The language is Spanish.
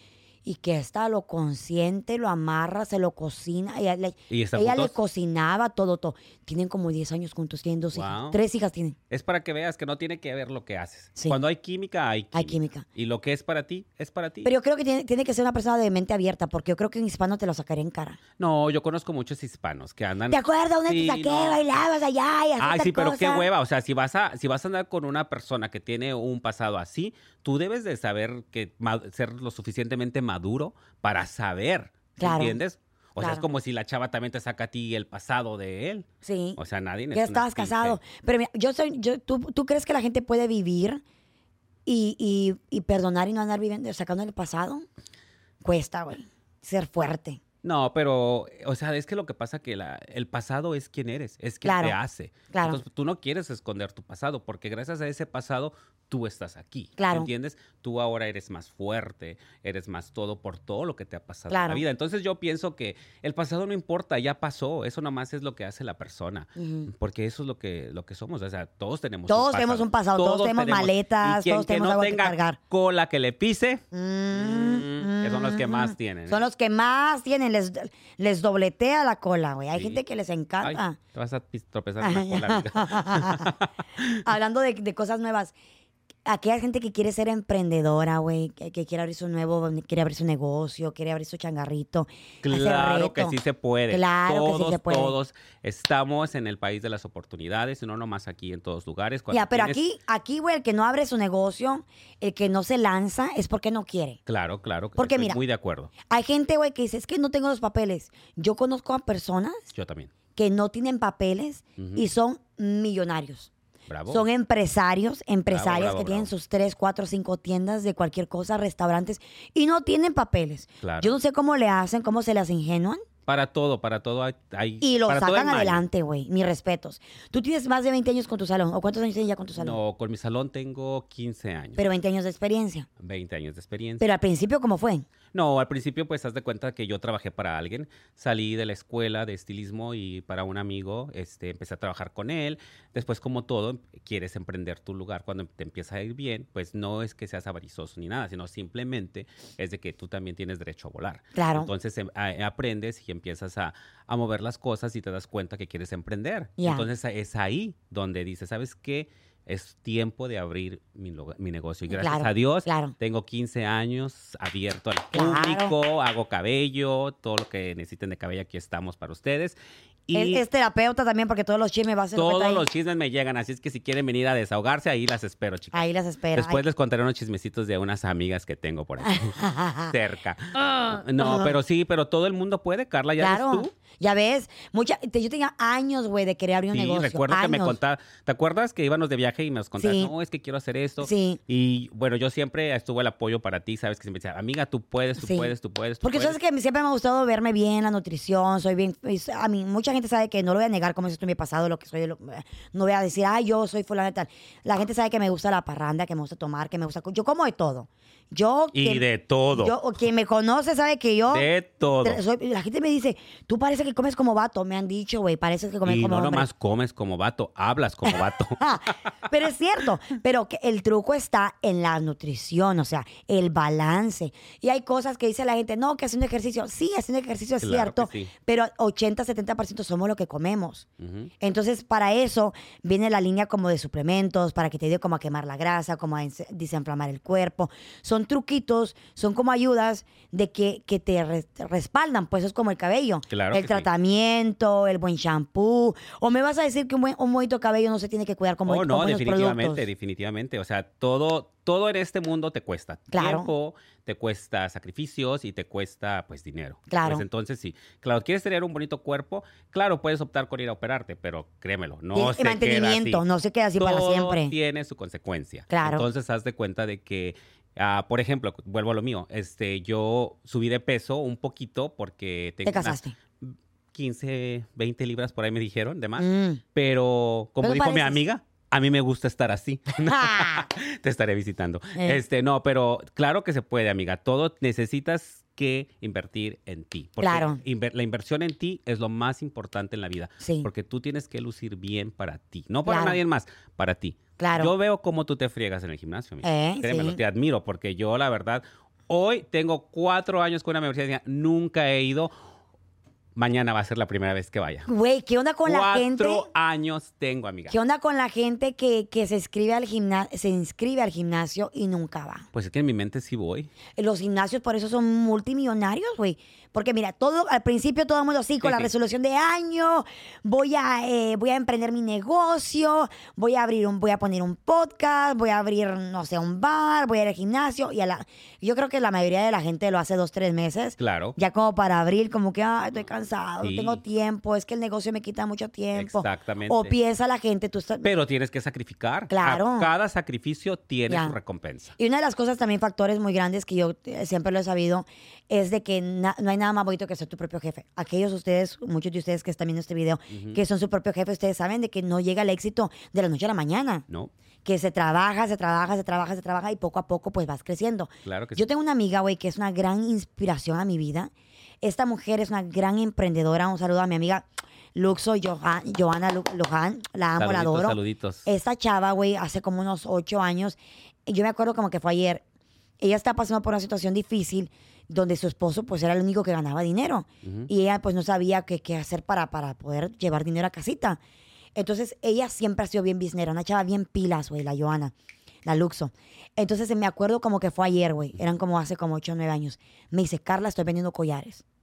Y que esta lo consiente, lo amarra, se lo cocina. Ella le, ¿Y están ella le juntos? cocinaba todo, todo. Tienen como 10 años juntos, tienen dos hijas. Wow. Tres hijas tienen. Es para que veas que no tiene que ver lo que haces. Sí. Cuando hay química, hay química. Hay química. Y lo que es para ti, es para ti. Pero yo creo que tiene, tiene que ser una persona de mente abierta, porque yo creo que en hispano te lo sacaría en cara. No, yo conozco muchos hispanos que andan... ¿Te acuerdas dónde Ah, Sí, te saqué? no. Bailabas allá y hacías Ay, sí, esta pero qué cosa? hueva. O sea, si vas a, si vas a andar con una persona que tiene un pasado así, tú debes de saber que ma- ser lo suficientemente maduro para saber. ¿sí Claro, ¿Entiendes? O sea, es claro. como si la chava también te saca a ti el pasado de él. Sí. O sea, nadie es Ya una estabas pinche- casado. Pero mira, yo soy, yo, ¿tú, ¿tú crees que la gente puede vivir y, y- y perdonar y no andar viviendo, sacando el pasado? Cuesta, güey. Ser fuerte. No, pero, o sea, es que lo que pasa que la- el pasado es quien eres, es quien Claro, te hace. claro. Entonces, tú no quieres esconder tu pasado, porque gracias a ese pasado tú estás aquí. Claro. ¿Entiendes? Tú ahora eres más fuerte, eres más todo por todo lo que te ha pasado en Claro. la vida. Entonces, yo pienso que el pasado no importa, ya pasó. Eso nomás es lo que hace la persona. Ujú. Porque eso es lo que, lo que somos. O sea, todos tenemos Todos tenemos un pasado, todos tenemos maletas, y quien todos que tenemos no algo que tenga cargar. cola que le pise, Mm, que son los que más tienen, Son ¿eh? los que más tienen. Les, les dobletea la cola, güey. Hay Sí. gente que les ay, encanta. te vas a pis- tropezar en la cola, amiga. Hablando de, de cosas nuevas, aquella gente que quiere ser emprendedora, güey, que, que quiere abrir su nuevo, quiere abrir su negocio, quiere abrir su changarrito. hacer Claro que reto. sí se puede. Claro que sí todos, se puede. Todos estamos en el país de las oportunidades, y no nomás aquí en todos lugares. Cuando Ya, pero tienes- aquí, aquí, güey, el que no abre su negocio, el que no se lanza, es porque no quiere. Claro, claro. que Porque estoy mira- Muy de acuerdo. Hay gente, güey, que dice, es que no tengo los papeles. Yo conozco a personas Yo también. que no tienen papeles Ujú. y son millonarios. Bravo. Son empresarios, empresarias bravo, que tienen bravo. sus tres, cuatro, cinco tiendas de cualquier cosa, restaurantes, y no tienen papeles. Claro. Yo no sé cómo le hacen, cómo se las ingenuan Para todo, para todo hay. hay- y lo para todo sacan hay maña. adelante, güey. Mis respetos. Tú tienes más de 20 años con tu salón, ¿o cuántos años tienes ya con tu salón? No, con mi salón tengo 15 años, Pero 20 años de experiencia. 20 años de experiencia. Pero al principio, ¿cómo fue? No, al principio pues haz de cuenta que yo trabajé para alguien, salí de la escuela de estilismo y para un amigo, este, empecé a trabajar con él, después como todo, em- quieres emprender tu lugar, cuando te empieza a ir bien, pues no es que seas avaricioso ni nada, sino simplemente es de que tú también tienes derecho a volar. Claro. Entonces em- a- aprendes y empiezas a, a mover las cosas y te das cuenta que quieres emprender. Ya. Entonces a- es ahí donde dices, ¿sabes qué? Es tiempo de abrir mi, lo- mi negocio. Y gracias Claro, a Dios, claro. tengo 15 años abierto al Claro. público, hago cabello, todo lo que necesiten de cabello aquí estamos para ustedes. Y Es, es terapeuta también porque todos los chismes va a ser lo que todos traen. los chismes me llegan, así es que si quieren venir a desahogarse, ahí las espero, chicas. Ahí las espera. Después Ay. les contaré unos chismecitos de unas amigas que tengo por aquí cerca. No, pero sí, pero todo el mundo puede, Carla, ya ves Ah. claro. tú. Ya ves, mucha, te- yo tenía años, güey, de querer abrir un Sí, negocio. recuerdo que me años. contaba, ¿te acuerdas que íbamos de viaje y me contabas, Sí. no, es que quiero hacer esto? Sí. Y bueno, yo siempre estuve el apoyo para ti, sabes que siempre decía, amiga, tú puedes, tú Sí. puedes, tú puedes, tú Porque tú puedes. sabes que siempre me ha gustado verme bien, la nutrición, soy bien, es- a mí mucha gente sabe que no lo voy a negar como es esto en mi pasado, lo que soy, lo- eh, no voy a decir, ah, yo soy fulana de tal. La gente sabe que me gusta la parranda, que me gusta tomar, que me gusta, yo como de todo. Yo Y quien- de todo. yo- o quien me conoce sabe que yo de todo. tra- soy- la gente me dice, tú pareces que comes como vato, me han dicho, güey, pareces que comes Y como no hombre. nomás comes como vato, hablas como vato. Ah, pero es cierto, pero que el truco está en la nutrición, o sea, el balance. Y hay cosas que dice la gente, no, que haciendo ejercicio. Sí, haciendo ejercicio es Claro cierto, que sí. pero 80, 70% somos lo que comemos. Ujú. Entonces, para eso viene la línea como de suplementos, para que te ayude como a quemar la grasa, como a ens- desinflamar el cuerpo. Son truquitos, son como ayudas de que, que te res- te respaldan, pues eso es como el cabello. Claro el que sí. tratamiento, el buen shampoo. O me vas a decir que un, buen, un bonito cabello no se tiene que cuidar como Oh, no, definitivamente, productos. definitivamente. O sea, todo, todo en este mundo te cuesta Claro. tiempo, te cuesta sacrificios y te cuesta, pues, dinero. Claro. Pues entonces, sí. Claro, ¿quieres tener un bonito cuerpo? Claro, puedes optar con ir a operarte, pero créemelo, no Tiene- se mantenimiento, queda así. no se queda así para Todo siempre. tiene su consecuencia. Claro. Entonces, haz de cuenta de que Ah, por ejemplo, vuelvo a lo mío, este, yo subí de peso un poquito porque Te tengo unas casaste. 15, 20 libras por ahí me dijeron, de más. Mm. Pero como Pero dijo mi pareces- amiga, a mí me gusta estar así. Te estaré visitando. Eh. Este, no, pero claro que se puede, amiga. Todo necesitas que invertir en ti. Porque Claro. inver- la inversión en ti es lo más importante en la vida. Sí, Porque tú tienes que lucir bien para ti. No para Claro. nadie más, para ti. claro. Yo veo cómo tú te friegas en el gimnasio, amiga. Eh, Créemelo, sí. te admiro, porque yo, la verdad, hoy tengo cuatro años con una membresía, nunca he ido. Mañana va a ser la primera vez que vaya. Güey, ¿qué onda con la cuatro gente? años tengo, amiga. ¿Qué onda con la gente que, que se inscribe al gimnasio, se inscribe al gimnasio y nunca va? Eh, Pues es que en mi mente sí voy. Los gimnasios por eso son multimillonarios, güey. Porque mira, todo al principio todo el mundo así, con Sí, la sí. resolución de año, voy a, eh, voy a emprender mi negocio, voy a abrir un, voy a poner un podcast, voy a abrir, no sé, un bar, voy a ir al gimnasio. Y a la, yo creo que la mayoría de la gente lo hace dos, tres meses. Claro. Ya como para abrir, como que, ay, estoy cansado, no Sí. tengo tiempo, es que el negocio me quita mucho tiempo. Exactamente. O piensa la gente, tú estás... Pero tienes que sacrificar. Claro. A cada sacrificio tiene Ya. su recompensa. Y una de las cosas también, factores muy grandes que yo eh, siempre lo he sabido, es de que na- no hay nada más bonito que ser tu propio jefe. Aquellos ustedes, muchos de ustedes que están viendo este video, que son su propio jefe, ustedes saben de que no llega el éxito de la noche a la mañana. No, Que se trabaja, se trabaja, se trabaja, se trabaja y poco a poco pues vas creciendo. claro que Yo sí. tengo una amiga, güey, que es una gran inspiración a mi vida. Esta mujer es una gran emprendedora. Un saludo a mi amiga Luxo Johan, Johanna Lu- Luján. La amo, la Saluditos, adoro. saluditos. Esta chava, güey, hace como unos ocho años, yo me acuerdo como que fue ayer, ella estaba pasando por una situación difícil donde su esposo pues era el único que ganaba dinero Ujú. y ella pues no sabía qué, qué hacer para, para poder llevar dinero a casita. Entonces ella siempre ha sido bien biznera, una chava bien pilas, güey, la Joana, la Luxo. Entonces eh, me acuerdo como que fue ayer, güey, eran como hace como ocho o nueve años. Me dice, Carla, estoy vendiendo collares.